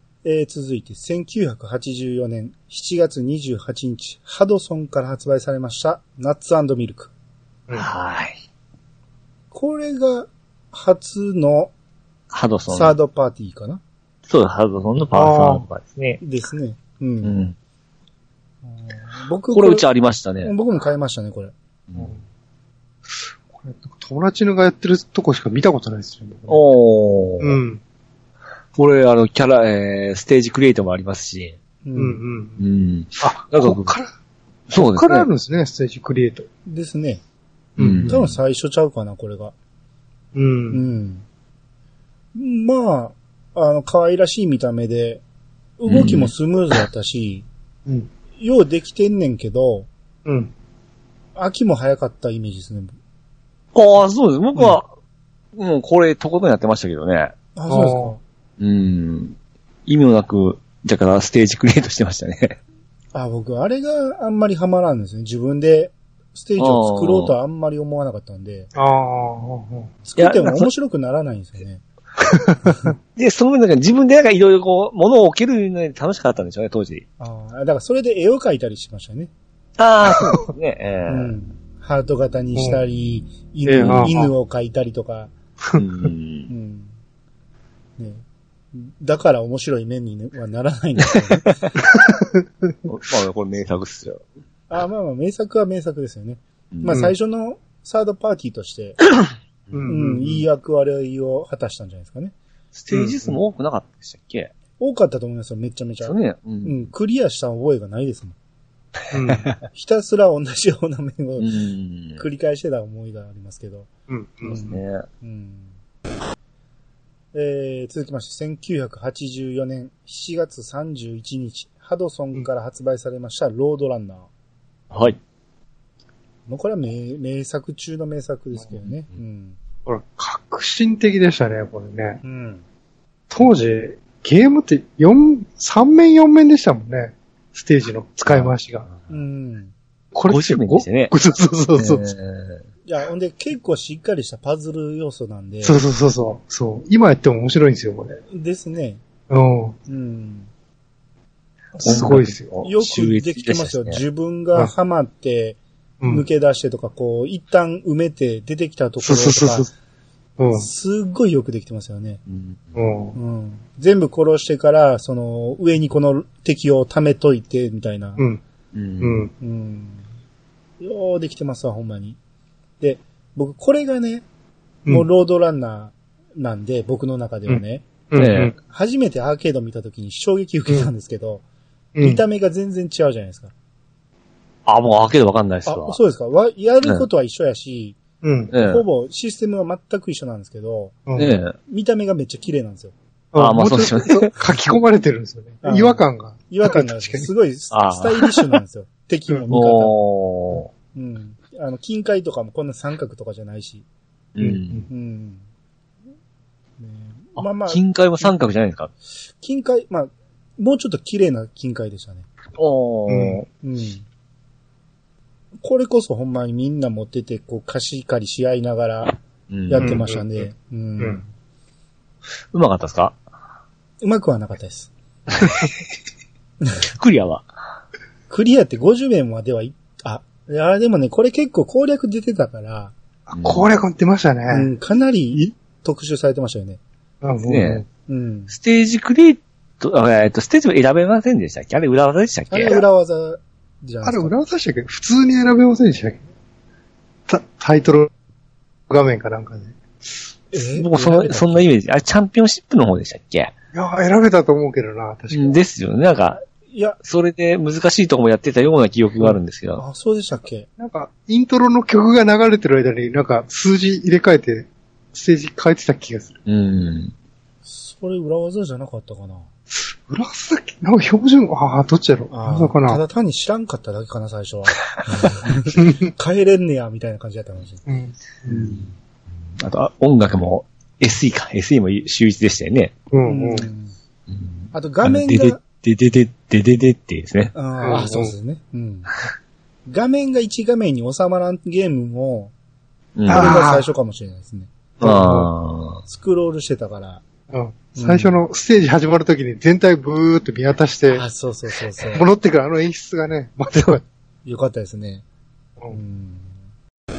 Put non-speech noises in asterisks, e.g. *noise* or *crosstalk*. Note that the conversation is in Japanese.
えー続いて1984年7月28日、ハドソンから発売されました、ナッツミルク。うんはい。これが初のハドソン。サードパーティーかなそう、ハドソンのパーサーとかですね。ですね。う。うんん。僕これうちありましたね。僕も買いましたね、これ。うんこれなんか友達のがやってるとこしか見たことないですよね。おー。うん。これ、あの、キャラ、えー、ステージクリエイトもありますし。う。うんんうん。あ、なんかこっから、そうこっでかすね。らあるんですね、ステージクリエイト。ですね。うん多分最初ちゃうかな、これが。う。うんん。まあ、あの、可愛らしい見た目で、動きもスムーズだったし、うん。ようできてんねんけど、うん。秋も早かったイメージですね。ああ、そうです。僕は、もうこれ、とことんやってましたけどね。あ、そうですか。うん。意味もなく、だからステージクリエイトしてましたね。あ、僕、あれがあんまりハマらんですね。自分でステージを作ろうとはあんまり思わなかったんで、ああ。作っていもや面白くならないんですよね。で、その分、なんか自分でなんかいろいろこう、物を置けるのに楽しかったんでしょうね、当時。ああ、だからそれで絵を描いたりしましたね。ああ、そうですね。 *laughs* うええん。ハート型にしたり、ええ犬ああ犬を描いたりとか。うん *laughs* う。ん。ね。だから面白い面にはならないんですよ *laughs* ね。まあ、これ名作っすよ。あまあまあ、名作は名作ですよね。うんまあうん最初のサードパーティーとして、う。うんん、いい役割を果たしたんじゃないですかね。ステージ数も多くなかったでしたっけ、多かったと思いますよ、めちゃめちゃそう。ね。う。うんん、クリアした覚えがないですもん。うん。ひたすら同じような面うをん。繰り返してた思いがありますけど。うん。うんうんねうんえー続きまして、1984年7月31日、ハドソンから発売されました、ロードランナー。はい。もうこれは名名作中の名作ですけどね。うん。ほら、革新的でしたね、これね。うん。当時、ゲームって4、3面4面でしたもんね。ステージの使い回しが。うん。これって50面でしたねそうそうそうそう。いや、ほんで結構しっかりしたパズル要素なんで。そうそうそうそう。そう。今やっても面白いんですよ、これ。ですね。うん。うん。すごいですよ。よくできてますよ。自分がハマって、うん抜け出してとか、こう、一旦埋めて出てきたとこそうろそうとそうか、そう。すっごいよくできてますよね。うん。うん。うん。うん。全部殺してから、その、上にこの敵を溜めといて、みたいな。うん。う。うんん。うん。ようできてますわ、ほんまに。で、僕、これがね、うんもうロードランナーなんで、僕の中ではね、うん。え初めてアーケード見た時に衝撃受けたんですけど、うん見た目が全然違うじゃないですか。あ、もう開けどわかんないっすあわ。そうですか。わやることは一緒やし、うん。ええほぼシステムは全く一緒なんですけど、うんええ見た目がめっちゃ綺麗なんですよ。あまあそうですよね。もちょっと書き込まれてるんですよねうん。違和感が。違和感がある確かにすごいスあースタイリッシュなん *laughs* ですよ。敵も味方も。おうん。あの、近海とかもこんな三角とかじゃないし。ー。うん。うん。ねあまあまあ、近海も三角じゃないですか。近海、まあ、もうちょっと綺麗な近海でしたね。おー。うん。これこそほんまにみんな持ってて、こう、貸し借りし合いながらうんやってましたね。ううんん。うまかったですかうまくはなかったです。クリアは。クリアって50面まではい、あ、いやでもね、これ結構攻略出てたから、あ攻略出ましたうね。ん、かなり特集されてましたよね。あもうねうん。ステージクリエイト、あえっと、ステージも選べませんでしたっけあれ裏技でしたっけあれ裏技じゃなあいですれか。裏技でしたっけ普通に選べませんでしたっけタタイトル画面かなんかで。いえ僕その、そんなイメージ。あれチャンピオンシップの方でしたっけや、選べたと思うけどな、確かに。ですよね。なんか、いや、それで難しいとこもやってたような記憶があるんですけど。あ、そうでしたっけなんか、イントロの曲が流れてる間になんか数字入れ替えて、ステージ変えてた気がする。うん。それ裏技じゃなかったかな。裏技だっけなんか標準、ああ、どっちやろうあ裏技かたな。だ単に知らんかっただけかな、最初は。帰れんねや、みたいな感じだったかもしれない。うん。うん。あと、あ音楽も SE か。SE も秀逸でしたよね。うん。うん。あと画面あのデがデ、ででででででってですね。あーうんそうですね。うん。画面が1画面に収まらんゲームも、うん。これあが最初かもしれないですね。あ。スクロールしてたから。うん最初のステージ始まるときに全体ブーっと見渡して、あ、そうそうそうそう。戻ってくるあの演出がね、またよかっよかったですね。たう。ん